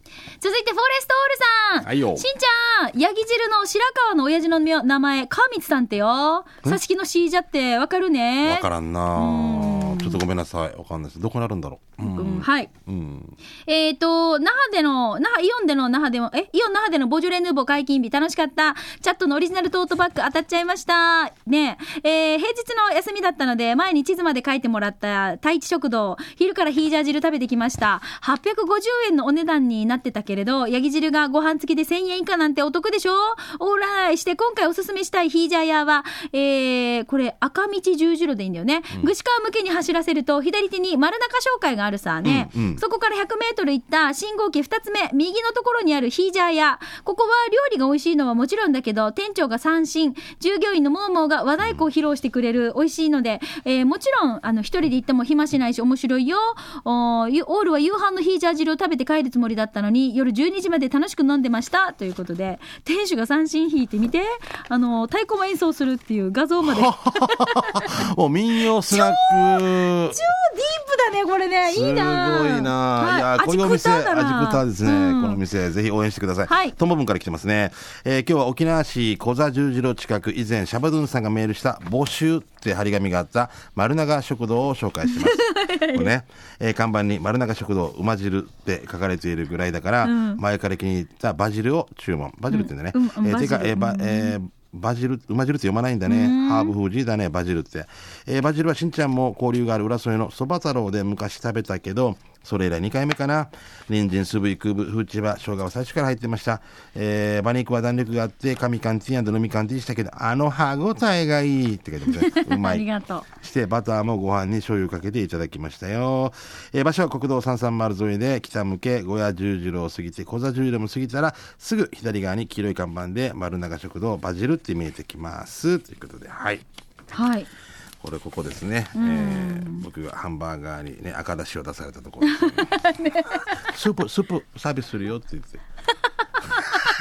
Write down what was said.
続いてフォレストオールさん、はいよしんちゃんヤギ汁の白川の親父の名前川光さんってよさしきのしーじゃってわかるねわからんなあちょっとごめんなさい。わかんないです。どこにあるんだろう。うん。うん、はいうん。えっ、と、那覇での、那覇、イオンでの那覇でも、え、イオン那覇でのボジョレ・ヌーボー解禁日楽しかった。チャットのオリジナルトートバッグ当たっちゃいました。ねえ、えー平日の休みだったので、前に地図まで書いてもらった太一食堂、昼からヒージャー汁食べてきました。850円のお値段になってたけれど、ヤギ汁がご飯付きで1000円以下なんてお得でしょオーライして今回おすすめしたいヒージャー屋は、えー、これ赤道十字路でいいんだよね。ぐし川向けに走らせると、左手に丸中商会があるさね。うんうんそこから100メートル行った信号機2つ目、右のところにあるヒージャー屋。ここは料理が美味しいのはもちろんだけど、店長が三振、従業員のモーモーが和太鼓を披露してくれる、美味しいので、えーもちろん、あの、一人で行っても暇しないし面白いよ。おーゆオールは夕飯のヒージャー汁を食べて帰るつもりだったのに、夜12時まで楽しく飲んでました。ということで、店主が三振弾いてみて、あの、太鼓も演奏するっていう画像まで。超ディーお、民謡スナック。プだね、これね。いいなすごいな、、はいい、やーこういうお味食っ店たんだな味クターですね、うんこのお店ぜひ応援してください、はいともぶんから来てますね、えー今日は沖縄市小座十字路近く以前シャバドゥンさんがメールした募集って張り紙があった丸永食堂を紹介します これね、えー看板に丸永食堂馬汁って書かれているぐらいだから、前から気に入ったバジルを注文バジルって言うんだね、うんうんえーてかバジルえーばえーバジル、馬汁って読まないんだね。ハーブフージーだね、バジルって。えーバジルはしんちゃんも交流がある浦添のそば太郎で昔食べたけど、それ以来2回目かな。人参、すぶい、くぶ、フーチバ、生姜は最初から入ってました。えー馬肉は弾力があって、紙缶ティー飲み缶ティーしたけど、あの歯応えがいいって書いてます ね。うまあい。りがとう。してバターもご飯に醤油かけていただきましたよ、えー場所は国道330沿いで北向け小屋十字路を過ぎて小座十字路も過ぎたらすぐ左側に黄色い看板で丸長食堂バジルって見えてきますということではいはい。これここですね、えー僕がハンバーガーに、ね、赤だしを出されたところ、スープスープサービスするよって言って